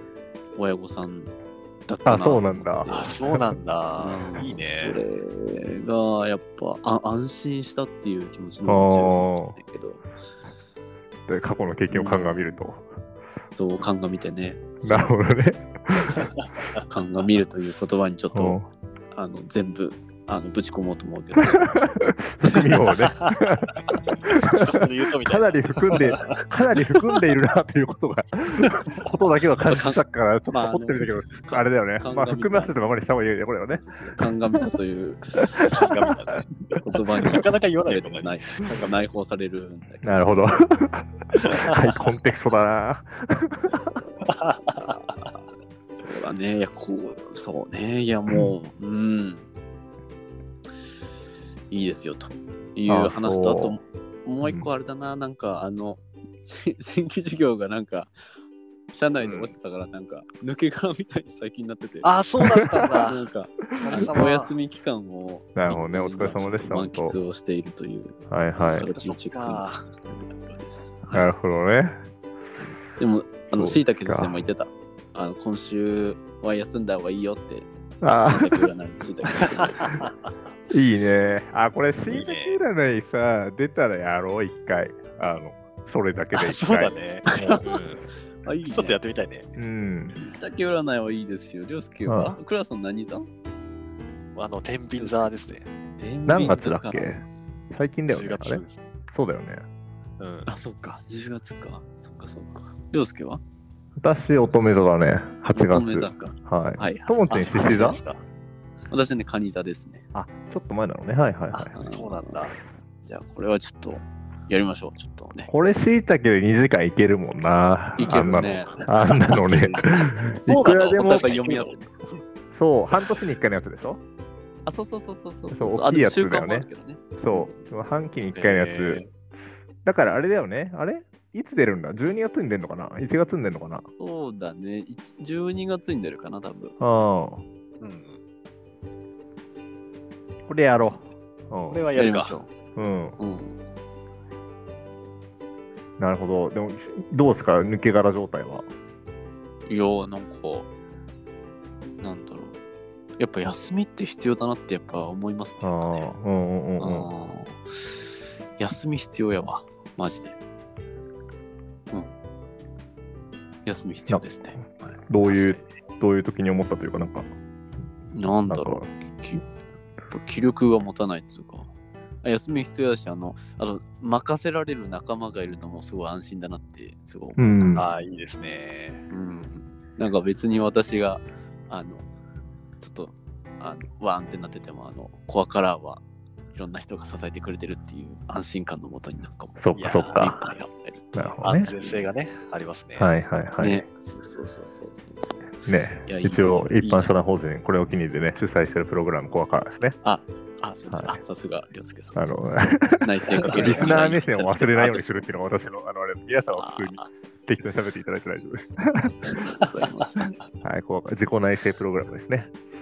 親御さんだったなと思っあそて。うなんーあ、そうなんだ。いいね。それがやっぱあ安心したっていう気持ちの方が強いかもしれなでい過去の経験を鑑みると。けど、そう鑑みてね、なるほどね。鑑みるという言葉にちょっうとんあの全部あのぶち込もうと思うけど、含みをね、そこで言うとみかたいな。なり含んで、かなり含んでいるなという ことが、ことだけは感じたから、ちょっとまあ怒ってるんだけど、あれだよね。鑑みまあ、含ませてるままにした方がいいよね、これは ね。鑑みたという鏡だね言葉になかなか言わないよね内内包されるんだけど、なるほど。はい、コンテクストだな。それはね、いや、こう、そうね、いや、もう、うん、いいですよ、という話と、ああそうと、もう一個あれだな、なんか、あの、し 新規事業がなんか、社内で落ちてたから、なんか、抜け殻みたいに最近なってて、あ、そうだったなんだ。んか、お疲 れお様休み期間を、なるほどね今お疲れ様でした満喫をしているという、はいはい。形のチェックをしているところです。なるほどね。でも、あの、そしういかたけ先生も言ってた、あの、今週は休んだ方がいいよって、あ椎茸占い椎茸占いです あ、いいね。あ、これ、シねー占いさ、出たらやろう、一回。あの、それだけあで一そう回。だね。うんあ、いい、ね。 ちょっとやってみたいね。うん。竹占いはいいですよ。りょうすけは。クラスの何座あの、天秤座ですね。何月だっけ最近だよ10ね。あ月れです。そうだよね。うん。あ、そっか。10月か。そっかそっか。りょうすけは私、乙女座だね。8乙女座月。か。はい。はいはい。ともちあん、そ獅う子座ですか私はね、カニ座ですね。あ、ちょっと前なのね。はいはいはい。あそうなんだ。。じゃあ、これはちょっと、やりましょう。ちょっとね。これ、しいたけで2時間いけるもんな。いけあんるなの。ね。あんなのね。そいうだくろうらでもなん、か読み合ってね。そう、半年に1回のやつでしょあ、そうそうそうそうそう。そうあ大きいやでもつだよね習慣もあるけどね。そう。半期に1回のやつ。えだからあれだよね。あれいつ出るんだ ?12 月に出るのかな ?1 月に出るのかなそうだね。いち12月に出るかな、多分。あうん。あ。これやろう。うんこれはややりるまかし。ょうん。う。うん。なるほど。でも、どうですか抜け殻状態は。いやー、なんか、なんだろう。やっぱ休みって必要だなってやっぱ思いますね。ああ。うんうんうんうん。うん休み必要やわ。マジで。うん。休み必要ですね。どういう確かどういう時に思ったというか、なんか、なんなだんろかう。きやっぱ気力が持たないっていうか。あ休み必要だし、あの、あと、任せられる仲間がいるのもすごい安心だなって、すごい思ううん。に。あああ、いいですね。うん、なんか別に私があのちょっとあのワーンってなっててもあのコアカラーはいろんな人が支えてくれてるっていう安心感のもとになんかもうそっいやかそっメンか。タルがえるっていなるうほど安ね。全性がね、ありますね。はいはいはい。ね、そうそうそうそうそうそうねいやいいで一す応、いい一般社団法人、これを機にでね、主催してるプログラム、コアカラーですね。あそうです、はあさすが涼介さんあのそうそう内政かけリるスナー目線を忘れないようにするるっていうのが私の、あの、あれ、皆さんは普通に適当に喋っていただいて大丈夫です。はい、コアカ自己内製プログラムですね。